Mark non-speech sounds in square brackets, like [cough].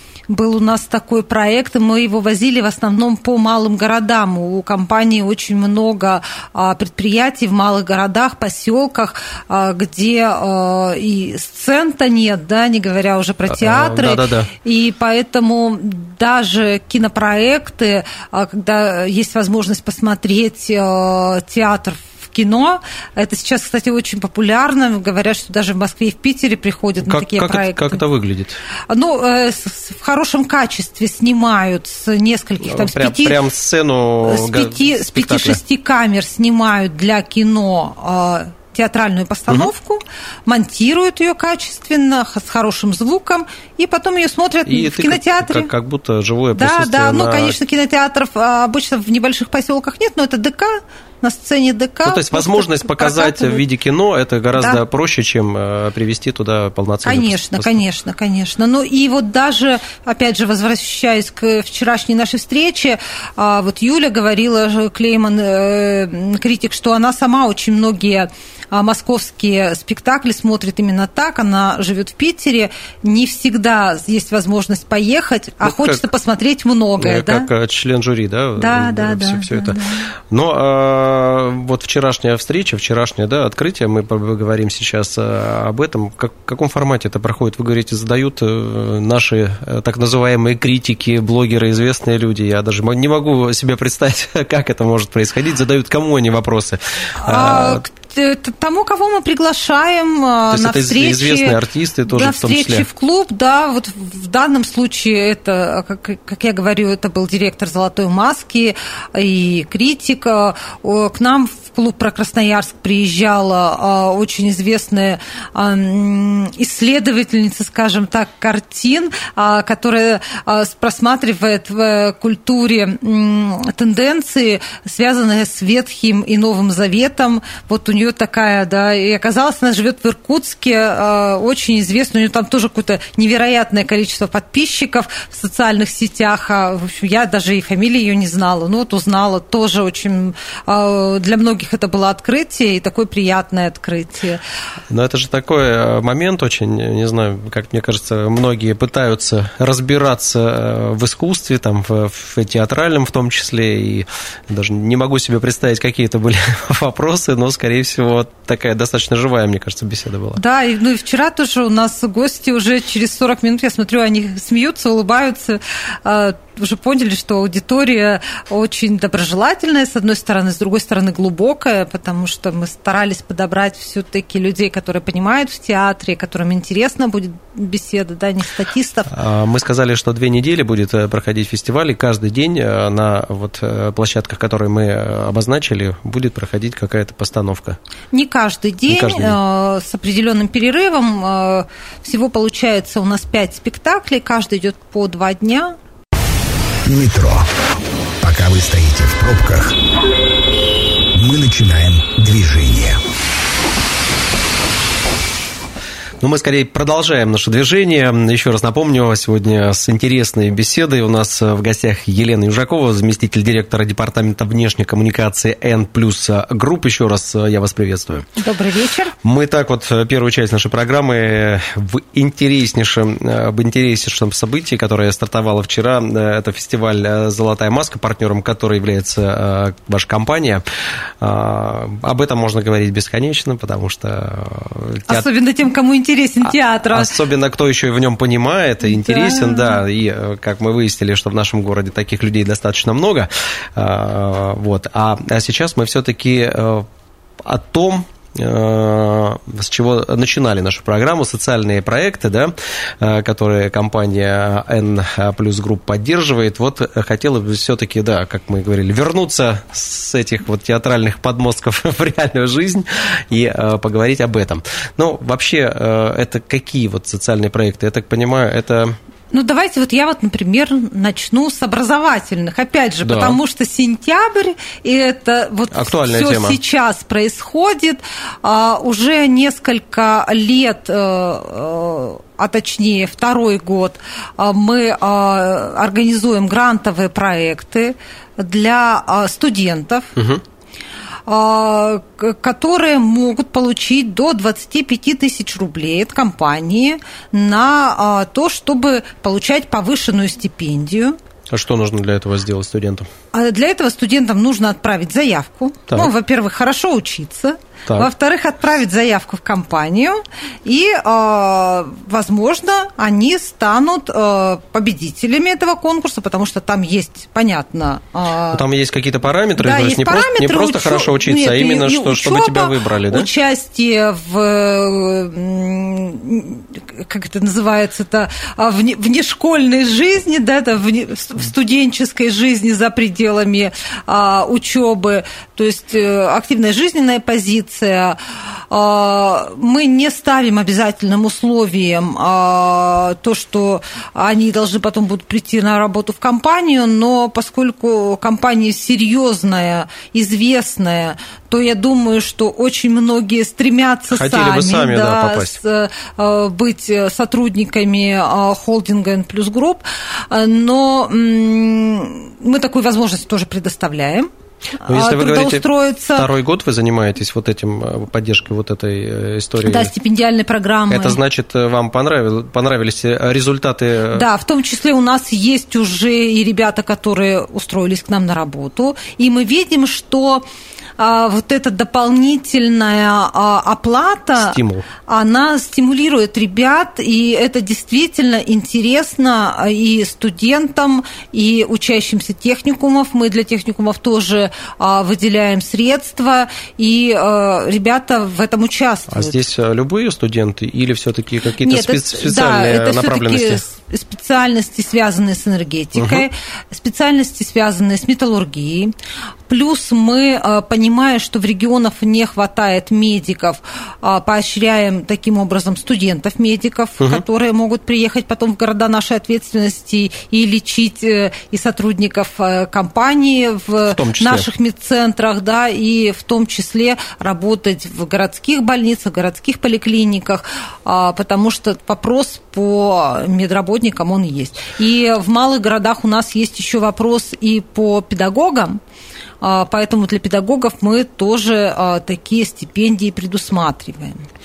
был у нас такой проект, мы его возили в основном по малым городам. У компании очень много а, предприятий в малых городах, поселках, а, где а, и сцен-то нет, да, не говоря уже про театры. Да, да, да. И поэтому даже кинопроекты, когда есть возможность посмотреть театр в кино. Это сейчас, кстати, очень популярно. Говорят, что даже в Москве и в Питере приходят как, на такие как проекты. Это, как это выглядит? Ну, э, в хорошем качестве снимают с нескольких, там, прям, с пяти... Прям сцену С пяти, с пяти-шести камер снимают для кино э, театральную постановку, угу. монтируют ее качественно, с хорошим звуком, и потом ее смотрят и в кинотеатре. Как, как будто живое да, присутствие. Да, да, на... ну, конечно, кинотеатров а, обычно в небольших поселках нет, но это ДК, на сцене ДК. Ну, то есть возможность показать прокатывают. в виде кино это гораздо да. проще, чем э, привести туда полноценный Конечно, пост... конечно, конечно. Ну и вот даже, опять же, возвращаясь к вчерашней нашей встрече, а, вот Юля говорила, Клейман, э, критик, что она сама очень многие а, московские спектакли смотрит именно так. Она живет в Питере, не всегда есть возможность поехать, а ну, хочется как, посмотреть многое. Как да? член жюри, да? Да, да, да. Все, все да, это. Да. Но а, вот вчерашняя встреча, вчерашнее да, открытие, мы поговорим сейчас а, об этом. Как, в каком формате это проходит? Вы говорите, задают э, наши э, так называемые критики, блогеры, известные люди. Я даже не могу себе представить, [laughs] как это может происходить. Задают кому они вопросы? А, тому, кого мы приглашаем То есть на это встречи. известные артисты тоже на в том числе. в клуб, да, вот в данном случае это, как, как я говорю, это был директор «Золотой маски» и критик. К нам клуб про Красноярск приезжала очень известная исследовательница, скажем так, картин, которая просматривает в культуре тенденции, связанные с Ветхим и Новым Заветом. Вот у нее такая, да, и оказалось, она живет в Иркутске, очень известна, у нее там тоже какое-то невероятное количество подписчиков в социальных сетях. А, в общем, я даже и фамилии ее не знала, но вот узнала. Тоже очень а, для многих это было открытие и такое приятное открытие. Но это же такой э, момент очень, не знаю, как мне кажется, многие пытаются разбираться э, в искусстве, там, в, в театральном в том числе, и даже не могу себе представить, какие это были [laughs] вопросы, но, скорее всего, такая достаточно живая, мне кажется, беседа была. Да, и, ну и вчера тоже у нас гости уже через 40 минут, я смотрю, они смеются, улыбаются, а, уже поняли, что аудитория очень доброжелательная, с одной стороны, с другой стороны, глубокая, потому что мы старались подобрать все-таки людей, которые понимают в театре, которым интересно будет беседа, да, не статистов. А, мы сказали, что две недели будет э, проходить фестиваль, и каждый день э, на вот э, площадках, которые мы обозначили, будет проходить какая-то постановка. Не каждый день, не каждый день. с определенным перерывом. Всего получается у нас пять спектаклей, каждый идет по два дня. Метро. Пока вы стоите в пробках, мы начинаем движение. Ну, мы скорее продолжаем наше движение. Еще раз напомню, сегодня с интересной беседой у нас в гостях Елена Южакова, заместитель директора департамента внешней коммуникации N плюс групп. Еще раз я вас приветствую. Добрый вечер. Мы так вот первую часть нашей программы в интереснейшем, об интереснейшем событии, которое стартовало вчера. Это фестиваль «Золотая маска», партнером которой является э, ваша компания. Э, об этом можно говорить бесконечно, потому что... Особенно тем, кому интересно интересен а, театр. Особенно кто еще и в нем понимает и интересен, да. да. И э, как мы выяснили, что в нашем городе таких людей достаточно много. А, вот. А, а сейчас мы все-таки э, о том, с чего начинали нашу программу, социальные проекты, да, э, которые компания N плюс групп поддерживает. Вот хотела бы все-таки, да, как мы говорили, вернуться с этих вот театральных подмостков [laughs] в реальную жизнь и э, поговорить об этом. Ну, вообще, это какие вот социальные проекты? Я так понимаю, это ну, давайте вот я вот, например, начну с образовательных. Опять же, да. потому что сентябрь, и это вот все сейчас происходит. А, уже несколько лет э, э, а точнее второй год, а, мы а, организуем грантовые проекты для студентов. Угу. А, которые могут получить до 25 тысяч рублей от компании на а, то, чтобы получать повышенную стипендию. А что нужно для этого сделать студентам? Для этого студентам нужно отправить заявку. Так. Ну, во-первых, хорошо учиться. Во-вторых, отправить заявку в компанию, и, э, возможно, они станут э, победителями этого конкурса, потому что там есть, понятно... Э, там есть какие-то параметры, да, то есть, есть не, параметры, просто, не просто уч... хорошо учиться, Нет, а именно, и, что, учеба, чтобы тебя выбрали, да? Участие в, как это называется-то, в внешкольной жизни, да, это в, в студенческой жизни за пределами а, учебы, то есть э, активная жизненная позиция, позиция. А, мы не ставим обязательным условием а, то, что они должны потом будут прийти на работу в компанию, но поскольку компания серьезная, известная, то я думаю, что очень многие стремятся Хотели сами, бы сами да, да, попасть. С, а, быть сотрудниками холдинга N плюс групп, но мы такую возможность тоже предоставляем. Но если а, вы говорите, второй год вы занимаетесь вот этим, э, поддержкой вот этой э, истории. Да, стипендиальной программы. Это значит, э, вам понравилось, понравились результаты? Да, в том числе у нас есть уже и ребята, которые устроились к нам на работу, и мы видим, что а, вот эта дополнительная а, оплата, Стимул. она стимулирует ребят, и это действительно интересно а, и студентам, и учащимся техникумов. Мы для техникумов тоже выделяем средства, и ребята в этом участвуют. А здесь любые студенты или все-таки какие-то Нет, специ- специальные да, это направленности? специальности, связанные с энергетикой, угу. специальности, связанные с металлургией. Плюс мы понимаем, понимая, что в регионах не хватает медиков, а, поощряем таким образом студентов-медиков, угу. которые могут приехать потом в города нашей ответственности и лечить э, и сотрудников э, компании в, в наших медцентрах, да, и в том числе работать в городских больницах, городских поликлиниках, а, потому что вопрос по медработникам он есть. И в малых городах у нас есть еще вопрос и по педагогам, поэтому для педагогов мы тоже а, такие стипендии предусматриваем.